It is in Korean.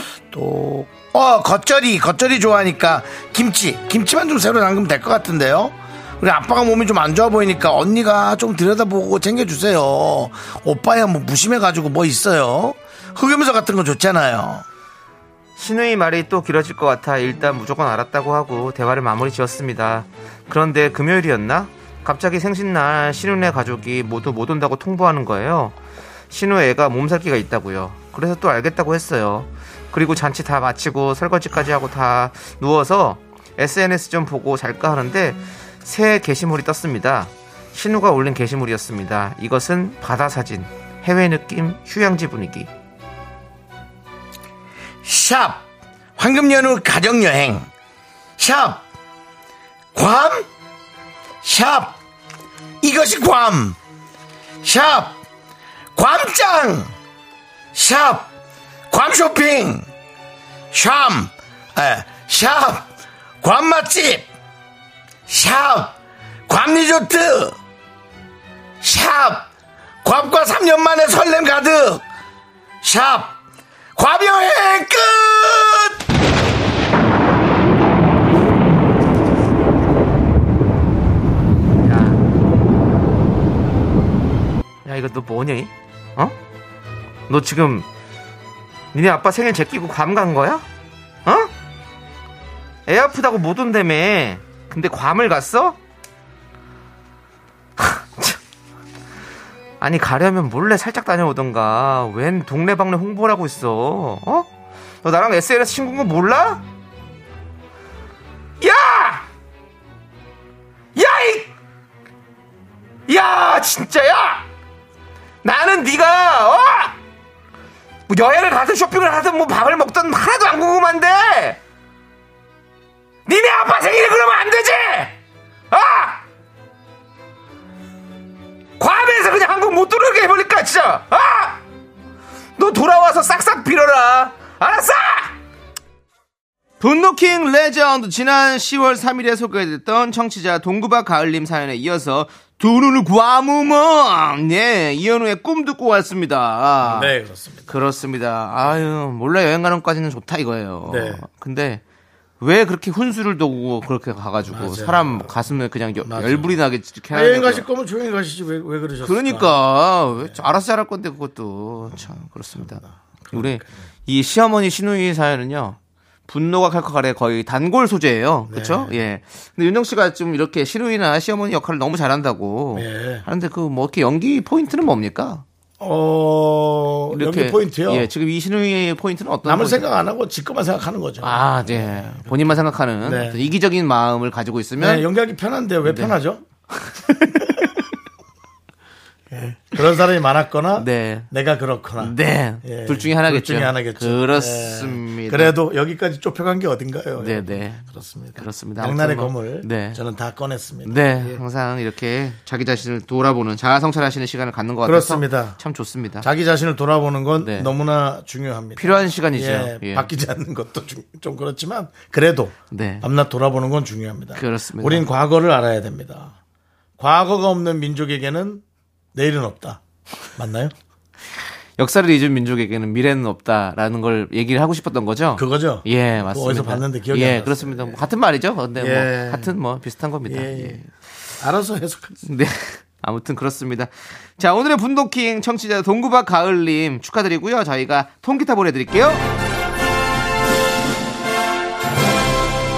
또 어, 겉절이 겉절이 좋아하니까 김치 김치만 좀 새로 담그면 될 것 같은데요 우리 아빠가 몸이 좀 안 좋아 보이니까 언니가 좀 들여다보고 챙겨주세요 오빠야 뭐 무심해가지고 뭐 있어요 흑염소 같은 거 좋잖아요 신우의 말이 또 길어질 것 같아 일단 무조건 알았다고 하고 대화를 마무리 지었습니다. 그런데 금요일이었나? 갑자기 생신날 신우네 가족이 모두 못 온다고 통보하는 거예요. 신우 애가 몸살기가 있다고요. 그래서 또 알겠다고 했어요. 그리고 잔치 다 마치고 설거지까지 하고 다 누워서 SNS 좀 보고 잘까 하는데 새 게시물이 떴습니다. 신우가 올린 게시물이었습니다. 이것은 바다 사진, 해외 느낌, 휴양지 분위기. 샵 황금연휴 가정여행 샵 괌? 샵 이것이 괌. 샵 괌짱. 샵 괌쇼핑. 샵 에, 샵 괌맛집. 샵 괌리조트. 샵 괌과 3년 만에 설렘 가득. 샵 과병행 끝! 야 이거 너 뭐니? 어? 너 지금 니네 아빠 생일 제끼고 괌 간 거야? 어? 애 아프다고 못 온다며 근데 괌을 갔어? 참. 아니 가려면 몰래 살짝 다녀오던가 웬 동네방네 홍보를 하고 있어 어? 너 나랑 SNS 친구인 거 몰라? 야! 야이! 야 진짜 야! 나는 네가 어? 뭐 여행을 가든 쇼핑을 하든 뭐 밥을 먹든 하나도 안 궁금한데 니네 아빠 생일에 그러면 안 되지 아 과배에서 그냥 한국 못 들어오게 해버릴까 진짜 아 너 돌아와서 싹싹 빌어라 알았어 분노킹 레전드 지난 10월 3일에 소개됐던 청취자 동구박 가을님 사연에 이어서 두 눈을 과무멍 예 이현우의 꿈 듣고 아. 왔습니다 네, 그렇습니다. 그렇습니다. 아유, 몰래 여행 가는 것까지는 좋다 이거예요. 네. 근데 왜 그렇게 훈수를 두고 그렇게 가가지고 사람 가슴에 그냥 여- 맞아요. 열불이 나게 이렇게 하는 여행 거예요. 가실 거면 조용히 가시지 왜, 왜 그러셨어요? 그러니까 네. 왜 알아서 잘할 건데 그것도 참 그렇습니다. 우리 이 시어머니 신우이 사연은요. 분노가 칼칼 아래 거의 단골 소재예요. 네. 그렇죠? 예. 근데 윤정 씨가 좀 이렇게 시누이나 시어머니 역할을 너무 잘한다고 예. 하는데 그 뭐 이렇게 연기 포인트는 뭡니까? 어, 여기 포인트요. 예, 지금 이 신우이의 포인트는 어떤 남을 포인트? 생각 안 하고 지 것만 생각하는 거죠. 아, 네. 본인만 생각하는 네. 어떤 이기적인 마음을 가지고 있으면 네, 연기하기 편한데 왜 편하죠? 예, 그런 사람이 많았거나 네. 내가 그렇거나 네. 예, 둘 중에 하나겠죠. 둘 중에 하나겠죠. 예, 그렇습니다. 그래도 여기까지 좁혀간 게 어딘가요? 네, 예, 네. 그렇습니다. 그렇습니다. 양날의 아무튼 뭐, 검을 네. 저는 다 예. 꺼냈습니다. 네, 항상 이렇게 자기 자신을 돌아보는 자아성찰하시는 시간을 갖는 것 같아서 그렇습니다. 참 좋습니다. 자기 자신을 돌아보는 건 네. 너무나 중요합니다. 필요한 시간이죠. 예, 예. 바뀌지 않는 것도 중- 좀 그렇지만 그래도 네. 밤낮 돌아보는 건 중요합니다. 그렇습니다. 우린 과거를 알아야 됩니다. 과거가 없는 민족에게는 내일은 없다. 맞나요? 역사를 잊은 민족에게는 미래는 없다라는 걸 얘기를 하고 싶었던 거죠. 그거죠? 예, 그거 맞습니다. 어디서 봤는데 기억이 예, 안 나요. 그렇습니다. 뭐 같은 말이죠. 근데 예. 뭐 같은 뭐 비슷한 겁니다. 예, 예. 예. 알아서 네. 해석하겠습니다. 아무튼 그렇습니다. 자, 오늘의 분도킹 청취자 동구박 가을님 축하드리고요. 저희가 통기타 보내드릴게요.